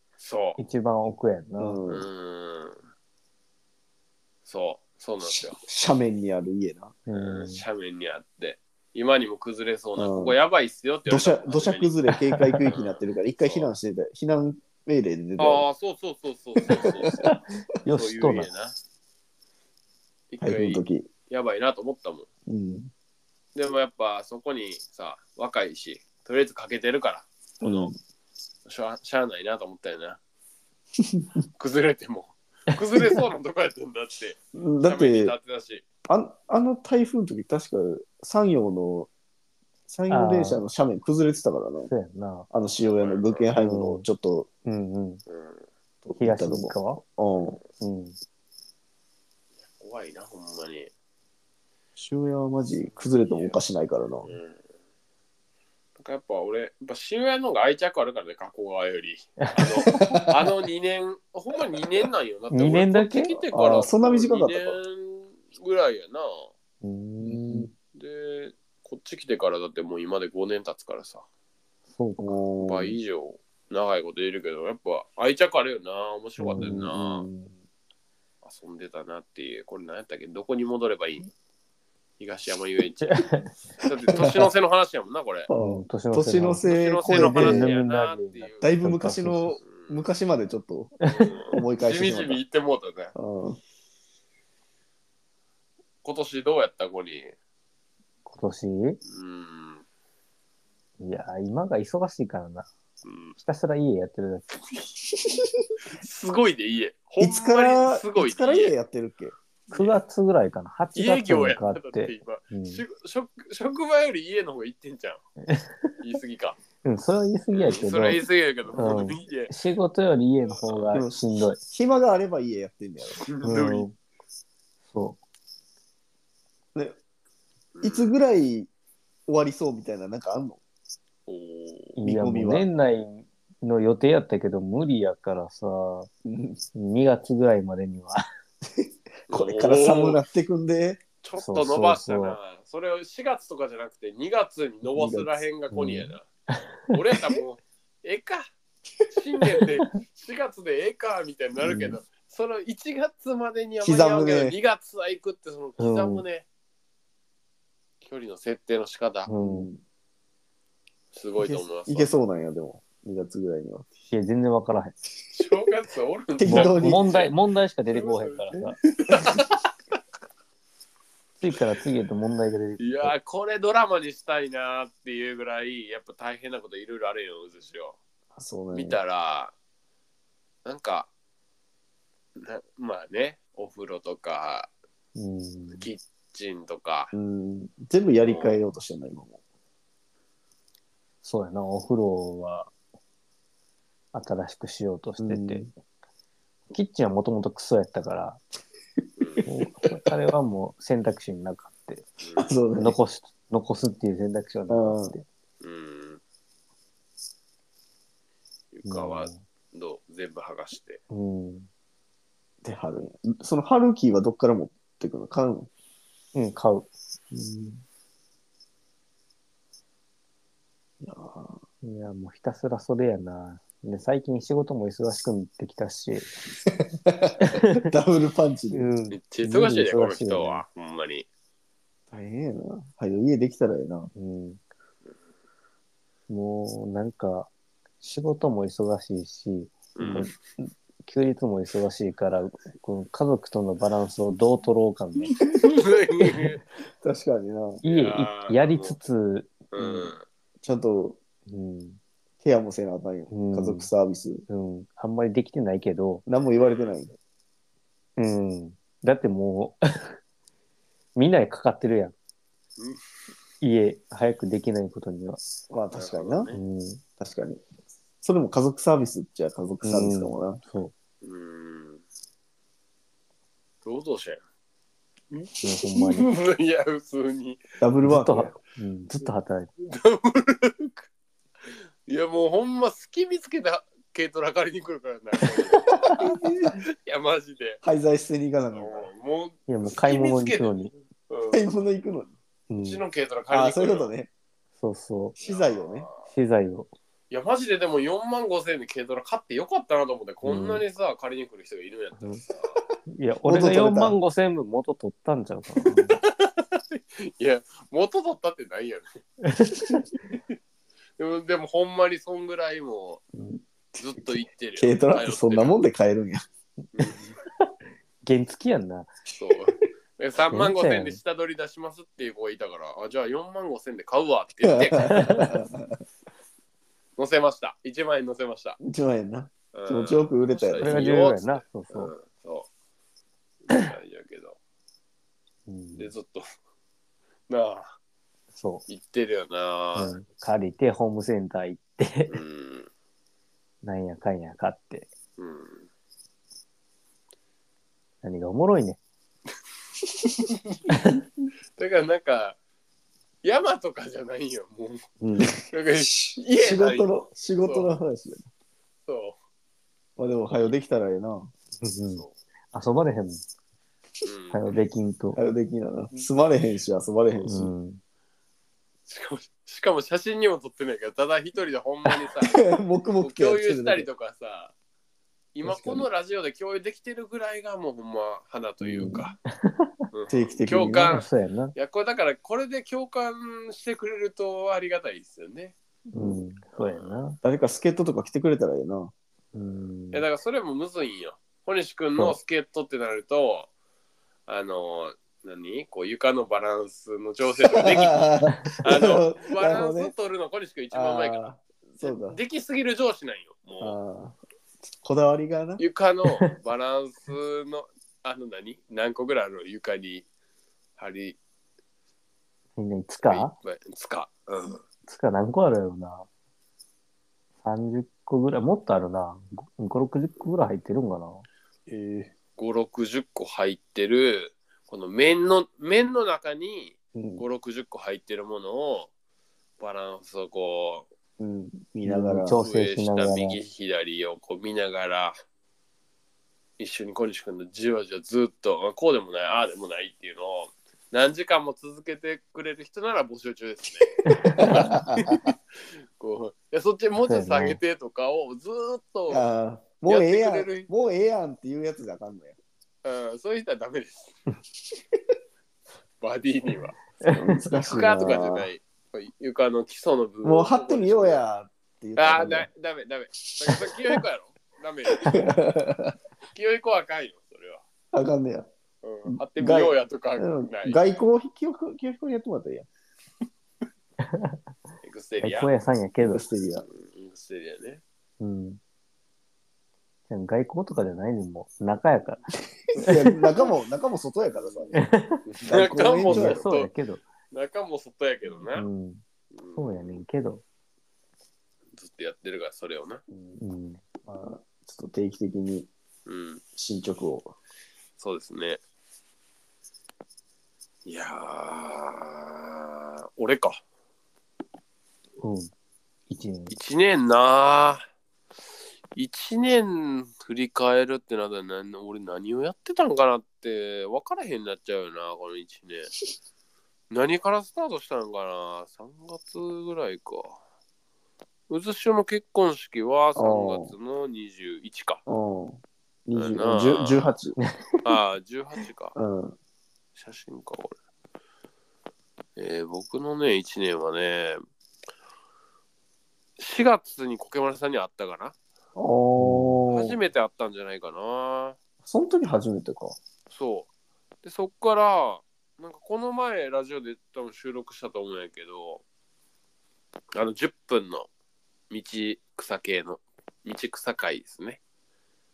そ一番奥やんな。う。ううんーん。そう。そうなんですよ。斜面にある家な。うん。斜面にあって。今にも崩れそうな、うんここやばいっすよって言土われた砂土砂崩れ警戒区域になって るから、一回避難してた、避難命令で出て、ああ、そうそうそうそうそうそう そう。よそういしうと家な。な。一台風回の時。やばいなと思ったもん。うん。でもやっぱそこにさ、若いし、とりあえず欠けてるから。うんしゃしゃあないなと思ったよな。 崩れて も。崩れそうなとこやったんだって。だっ斜面にて立、ってたし。あんあの台風の時、確か山陽の、山陽電車の斜面崩れてたからな。そうやんな。あの塩屋のブケンハイムのちょっとうんうん。うん、東の三河うん。うん。怖いな、ほんまに。塩屋はマジ崩れてもおかしないからな。うん。なんかやっぱ俺、やっぱ渋谷の方が愛着あるからね、加古川よ り。あのあの2年、ほんま2年なんよ な。二年だけ俺こっち来てからあーそんな短かったか2年ぐらいやな。うん。で、こっち来てからだってもう今で5年経つからさ。そうか。おー倍以上長いこといるけどやっぱ愛着あるよな面白かったよなうん遊んでたなっていうこれ何やったっけどこに戻ればいい東山遊園地だって年の瀬の話やもんなこれうん年の年の年瀬のこ瀬れの話で、やなっていうだいぶ昔の、うん昔までちょっと うん思い返ししてみしまっじたみ言ってもうたねうん今年どうやった子に今年うん、うんいや、今が忙しいからな。ひたすら家やってるだけ。すごいで家ほんいつかまら、にすごいいつから家でやってるっけ9月ぐらいかな。8月家業にや変わなっだってて。今うんし職職場より家の方が行ってんじゃん言い過ぎかうん、それは言い過ぎやけそれは言いど、過ぎやけど、うんいいね仕事より家の方がしんどい。暇があれば家やってんだよ。しんどいうん。そいつぐらい終わりそうみたいな、なんかあんのおーう。いや、もう見込みは年内の予定やったけど、無理やからさ、2月ぐらいまでには。 これから寒なってくんで、ちょっと伸ばしたな。それを4月とかじゃなくて2月に伸ばすらへんがコニや な。俺やったらもう、ええか。新年で4月でええかみたいになるけど、その1月までには間に合うけど、刻むね2月は行くってその刻むね、距離の設定の仕方、うん。すごいと思います。いけそうなんや、でも。2月ぐらいには。いや、全然わからへん。正月おるんだ適当にもう問題、問題しか出てこうへんからさ。 次から次へと問題が出てくいる。やーこれドラマにしたいなーっていうぐらいやっぱ大変なこといろいろあるようずしよそうだ見ね。たら、なんかなまあねお風呂とかうん。キッチンとかうん。全部やり替えようとしてんだ、今も。そうやな、お風呂は新しくしようとしてて、うんキッチンはもともとクソやったから、 もうあれはもう選択肢になかって、そうだね。残す、残すっていう選択肢はなかった。うん、うん床はどう全部剥がしてうん。うんで、貼るんやその貼るキーはどっから持ってくの買 うのうん、買う。いやーいや、もうひたすらそれやな。で、最近仕事も忙しくなってきたし、ダブルパンチで。うんめっちゃ忙しいねこの忙しいよね人はほんまに大変やな。はい、家できたらええな。うんもうなんか仕事も忙しいしうん休日も忙しいからこの家族とのバランスをどう取ろうかね確かにな。家いやーいやりつつ、うんちゃんとうんケアもせなあかんよ。うん家族サービス。うん、あんまりできてないけど、何も言われてない。うん、だってもう みんなにかかってるやん家早くできないことには、まあ確かにな。ねうん、確かに。それも家族サービスっちゃ家族サービスかもな。そううん労働者やいやほんまに いや普通にダブルずっワーとクはや。、うん、ずっと働いていやもうほんま隙見つけた軽トラ借りに来るから な。いやマジで。廃材捨てに行かなあかんから。もいやもう買い物に行くのに、う、う、買い物行くのに。うん、うんちの軽トラ借りあにあ、来そうるいうことね。そうそう資材をね。資材をいやマジででも4万5千円で軽トラ買ってよかったなと思って、こんなにさ借りに来る人がいるんやったらさ。いや、俺が元取れた4万5千分元取ったんちゃうかな。いや元取ったってないやろ。でもでもほんまにそんぐらいもううんずっと行ってるよ。軽トラってそんなもんで買えるんや。うん原付きやんな。そう。え3万5千で下取り出しますっていう子がいたから、あじゃあ4万5千で買うわって言って、 乗せました。1万円乗せました。 1万円な。うん気持ちよく売れたやそろれがいい重よ要やな。そううそんう。、そう。大事やけど。うんで、ずっと、 なあ、そ行ってるよう、な。うん借りて、ホームセンター行って、うん。なんやかんや買って。うん。何がおもろいね。だからなんか、山とかじゃないよ、もう。うん。なんか、仕家ない事の、仕事の話やな。そまあでも、はよできたらええな。う。遊そばれへんもん。ううんはよできんと。はよできなな。住まれへんし、遊ばれへんし。うん。しかも、しかも写真にも撮ってないけど、ただ一人でほんまに さ、黙々とやっ共てる有したりだとかさ今確かこにのラジオで共有できてるぐらいがもうほんま花というか、うん定期的にね共感そうやな。いやこれだからこれで共感してくれるとありがたいですよね、ううんん。そうやな。誰か助っ人とか来てくれたらええな。うんいや。だからそれもむずいんよ小西君の助っ人ってなるとあの何こう床のバランスの調整とかでき あのバランス取るの小西君一番うまいから、あーそうだ。できすぎる上司なんよもうあーこだわりがな。床のバランスの あの何何個ぐらいある床に張りみんな、ついっかぱいつか、うん、つか何個あるやろな。30個ぐらい、もっとあるな。5、60個ぐらい入ってるんかな。え え560個入ってるこの面の面の中にうん560個入ってるものをバランスをこううん。見ながら。調整上しながら下。右左をこう見ながら一緒に小西君のじわじわずっとあこうでもないああでもないっていうのを何時間も続けてくれる人なら募集中ですね。こういやそっちもうちょっと下げてとかをずーっと、あーもうええややってくれんる。もうええやんっていうやつじゃあかんのや。うん、そういう人はダメ です。バディには。難しいな床とかじゃない。床の基礎の部分。もう貼ってみよう。やって言ったらああかあ、んのやだダメダメ。だから清彦 やろ。ダメよ。清彦はあかんよ、それは。 あかんねや。うん、貼ってみようやとかうんない。外交を記憶、記憶にやってもらったらえエクステリア。小屋さんやけえやどん。、ステリア。うんエクステリアね。うん。じゃあ外交とかじゃないねんもう。中やから。いや 中も、中も外やからさ。中もいそうやそうやけど。中も外やけどうな。ん。そうやねんけど。ずっとやってるから、それをな。うんうん。まあ、ちょっと定期的にうん。進捗を。そうですね。いやー、俺か。うん。一年。 1年な1年振り返るってなったら何俺何をやってたんかなって分からへんなっちゃうよなこの1年何からスタートしたんかな3月ぐらいか渦潮の結婚式は3月の21かうん。だな20 18。ああ18かうん。写真かこれ、えー僕のね1年はね4月にコケマルさんに会ったかなお初ー。めて会ったんじゃないかなその時初めてか。そうでそっからなんかこの前ラジオで多分収録したと思うんやけどあの10分の道草系の道草会ですね